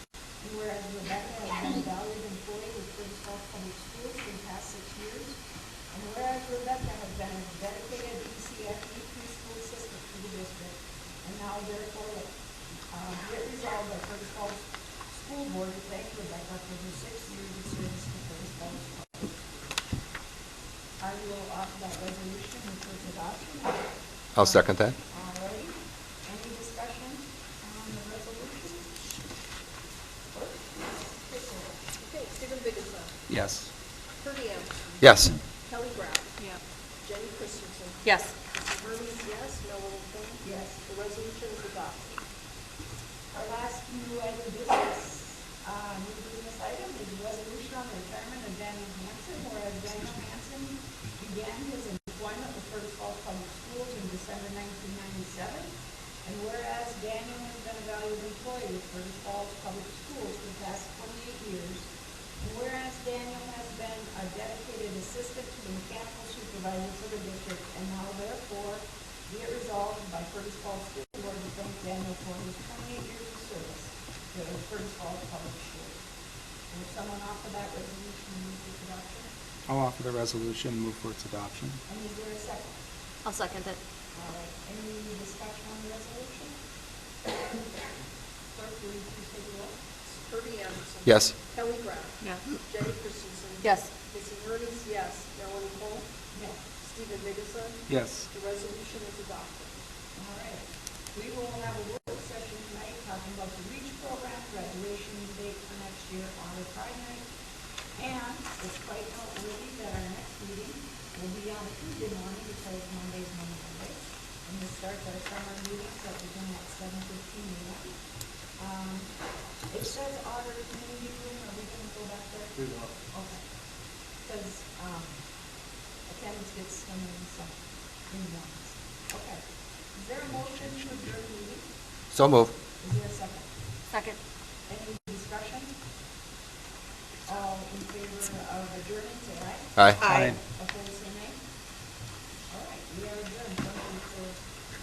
And whereas Rebecca has been a valued employee with First Gulf Public Schools for the past six years. And whereas Rebecca has been a dedicated E ECFE preschool assistant to the district. And now therefore, uh, be it resolved by First Gulf School Board to thank Rebecca for her six years of service to First Gulf Public. I will offer that resolution which was adopted. I'll second that. All righty, any discussion on the resolution? Okay, Stephen Biggessa. Yes. Purdy Yes. Kelly Brown. Yeah. Jenny Christensen. Yes. Hermes, yes. Noel King. Yes. The resolution is adopted. Our last new item of business, uh, new business item is a resolution on the retirement of Daniel Hanson, whereas Daniel Hanson began his employment with First Gulf Public Schools in December nineteen ninety-seven. And whereas Daniel has been a valued employee with First Gulf Public Schools for the past twenty-eight years. And whereas Daniel has been a dedicated assistant to the mechanical supervisor for the district, and now therefore be it resolved by Curtis Falls School Board to thank Daniel for his twenty-eight years of service to the Curtis Falls Public School. And if someone offer that resolution, move for adoption, I'll offer the resolution, move for its adoption. and is there a second? I'll second it. All right, any discussion on the resolution? Clerk, will you please take the roll? Herbie Anderson. Yes. Kelly Brown. Yeah. Jenny Christensen. Yes. Missy Hermes, yes. Noel King. Yes. Stephen Biggessa. Yes. The resolution is adopted. All right. We will have a work session tonight talking about the REACH program, graduation date for next year on the Pride night. And it's quite noteworthy that our next meeting will be on Tuesday morning because Monday's Monday Monday. And we start our summer meetings that begin at seven fifteen AM. Um, It says auditor community room, are we gonna go back there? We will. Okay. Because, um, attendance gets some in some, in ones. Okay. Is there a motion to adjourn the meeting? So move. Is there a second? Second. Any discussion? All in favor of adjournment, say aye. Aye. Aye.